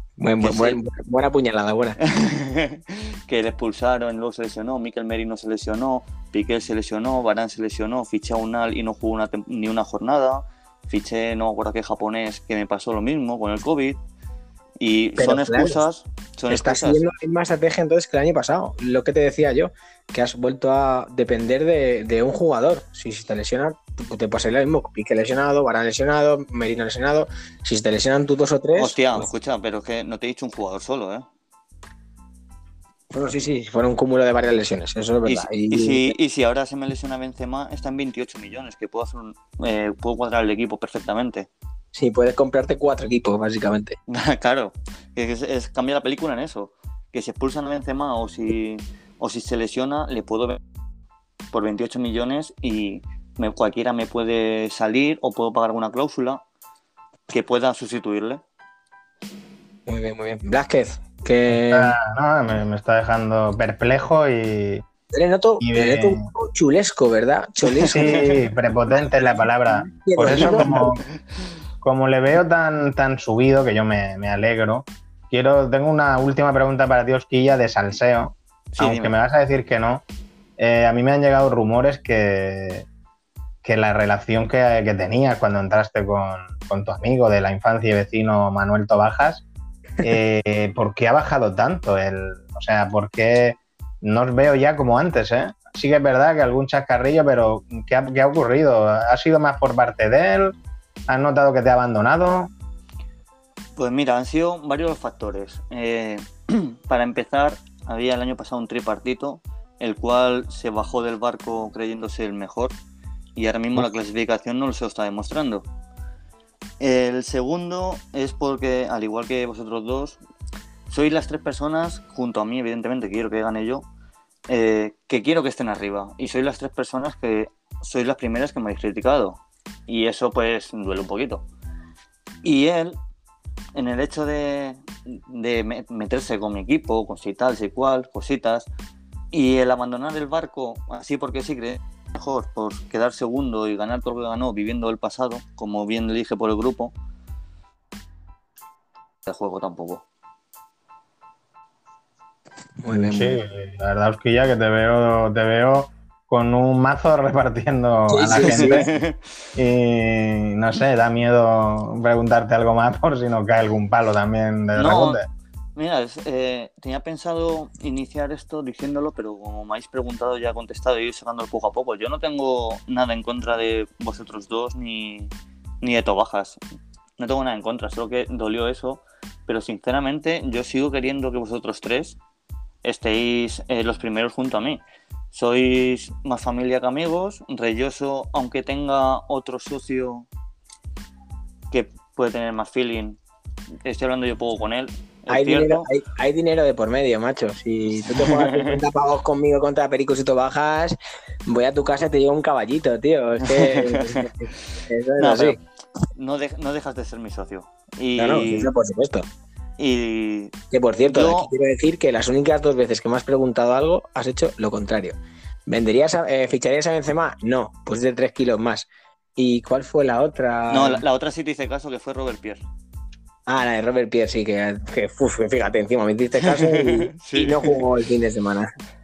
Buen- Que buen- sí. buen- buena puñalada, buena. que le expulsaron, luego se lesionó, Mikel Merino se lesionó, Piqué se lesionó, Varane se lesionó, fiché a Unal y no jugó una ni una jornada, fiché, no me acuerdo qué japonés, que me pasó lo mismo con el COVID. Y Pero son claro, excusas, son Estás excusas. la misma estrategia entonces que el año pasado. Lo que te decía yo, que has vuelto a depender de, de un jugador. Si, si te lesionan, tú- te pasa lo mismo. Pique lesionado, Varane lesionado, Merino lesionado. Si te lesionan tú dos o tres. Hostia, pues, escucha, pero es que no te he dicho un jugador solo, ¿eh? Bueno, sí, sí, fueron un cúmulo de varias lesiones. Eso es verdad. y si, y si ahora se me lesiona Benzema, está en 28 millones, que puedo hacer un- eh, puedo cuadrar el equipo perfectamente. Sí, puedes comprarte cuatro equipos, básicamente. claro, es, es cambiar la película en eso. Que si expulsan a Benzema o si, o si se lesiona, le puedo ver por 28 millones y me- cualquiera me puede salir o puedo pagar alguna cláusula que pueda sustituirle. Muy bien, muy bien. Blázquez, que Ah, no, me, me está dejando perplejo y. le noto, Y le de- noto un poco chulesco, ¿verdad? Chulesco. Sí, prepotente es la palabra. Por eso, como, como le veo tan, tan subido, que yo me, me alegro, quiero, tengo una última pregunta para ti, Osquilla, de salseo. Sí, Aunque dime. me vas a decir que no, eh, a mí me han llegado rumores que, que la relación que, que tenías cuando entraste con, con tu amigo de la infancia y vecino Manuel Tobajas, eh, ¿por qué ha bajado tanto? El, o sea, ¿por qué no os veo ya como antes? Eh? Sí que es verdad que algún chascarrillo, pero ¿qué ha, qué ha ocurrido? ¿Ha sido más por parte de él? ¿Has notado que te ha abandonado? Pues mira, han sido varios los factores. Eh, para empezar, había el año pasado un tripartito, el cual se bajó del barco creyéndose el mejor y ahora mismo la clasificación no se lo está demostrando. El segundo es porque, al igual que vosotros dos, sois las tres personas, junto a mí, evidentemente, quiero que gane yo, eh, que quiero que estén arriba. Y sois las tres personas que sois las primeras que me habéis criticado. Y eso pues duele un poquito. Y él, en el hecho de, de me- meterse con mi equipo, con si tal, si cual, cositas, y el abandonar el barco así porque sí, cree mejor por quedar segundo y ganar todo lo que ganó viviendo el pasado, como bien le dije por el grupo, el juego tampoco. Muy bien. Sí, la verdad, Osquilla, que te veo, te veo con un mazo repartiendo Sí, a la sí, sí. gente. Y no sé, da miedo preguntarte algo más por si no cae algún palo también de No. Mira, eh, tenía pensado iniciar esto diciéndolo, pero como me habéis preguntado ya he contestado y ir sacándolo poco a poco. Yo no tengo nada en contra de vosotros dos ni, ni de Tobajas. No tengo nada en contra, solo que dolió eso. Pero sinceramente yo sigo queriendo que vosotros tres estéis eh, los primeros junto a mí. Sois más familia que amigos. Reyoso, aunque tenga otro socio que puede tener más feeling, estoy hablando yo poco con él. Hay dinero, hay, hay dinero de por medio, macho. Si tú te juegas 50 pavos conmigo contra Pericos y tú bajas, voy a tu casa y te llevo un caballito, tío. Es que. eso es No, así. pero no, de- no dejas de ser mi socio. Y, No, no, eso por supuesto. y Que por cierto, Yo- quiero decir que las únicas dos veces que me has preguntado algo, has hecho lo contrario. ¿Venderías, a- eh, ficharías a Benzema? No, pues de 3 kilos más. ¿Y cuál fue la otra? No, la, la otra sí te hice caso, que fue Robert Pierre. Ah, la de Robert Pierre, sí, que, que, uf, fíjate, encima me hiciste caso y, Sí. y no jugó el fin de semana.